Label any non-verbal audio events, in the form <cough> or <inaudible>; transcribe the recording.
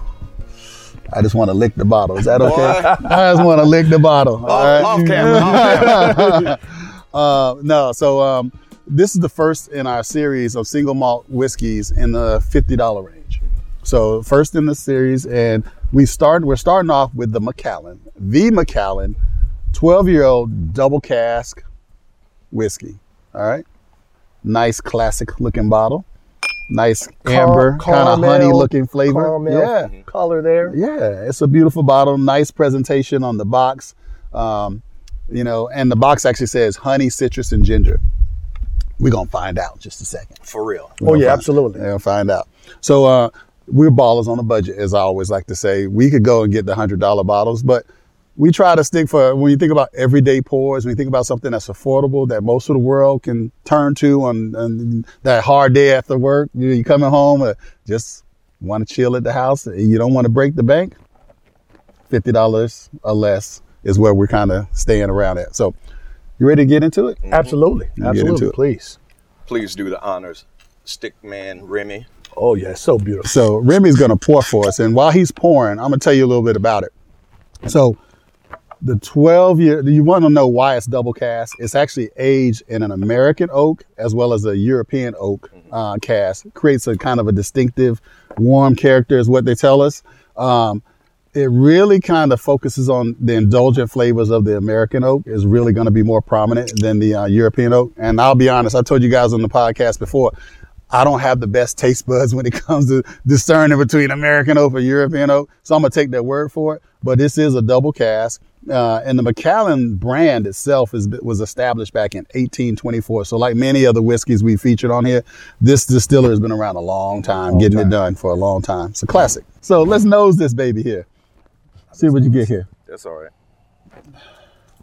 I just want to lick the bottle. Is that okay? Boy. Oh, I just want to lick the bottle. all right? off camera, <laughs> off Uh, no, so um, this is the first in our series of single malt whiskeys in the fifty dollar range. So first in the series, and we start. We're starting off with the Macallan, the Macallan, 12 year old double cask whiskey. All right. Nice classic looking bottle. Nice amber, kind of honey looking flavor. Caramel yeah. color there. Yeah. It's a beautiful bottle. Nice presentation on the box. Um, you know, and the box actually says honey, citrus, and ginger. We're going to find out in just a second. for real. We're Oh, gonna yeah, find- absolutely. We're gonna find out. So uh, we're ballers on a budget, as I always like to say. We could go and get the hundred dollar bottles, but we try to stick for when you think about everyday pours. When you think about something that's affordable that most of the world can turn to on, on that hard day after work. You, you coming home, uh, just want to chill at the house. You don't want to break the bank. Fifty dollars or less is where we're kind of staying around at. So you ready to get into it? Absolutely. into Absolutely. it. Please. Please do the honors. Stickman Remy. Oh, yeah. It's so beautiful. So Remy's going to pour for us, and while he's pouring, I'm going to tell you a little bit about it. So the 12 year, you want to know why it's double cast? It's actually aged in an American oak as well as a European oak uh, cast. Creates a kind of a distinctive, warm character, is what they tell us. Um, it really kind of focuses on the indulgent flavors of the American oak is really going to be more prominent than the uh, European oak. And I'll be honest, I told you guys on the podcast before, I don't have the best taste buds <laughs> when it comes to discerning between American oak or European oak. So I'm going to take their word for it. But this is a double cask. Uh, and the McAllen brand itself is, was established back in 1824. So like many other whiskeys we featured on here, this distiller has been around a long time, getting it done for a long time. It's a classic. So let's nose this baby here. See what you get here. That's all right.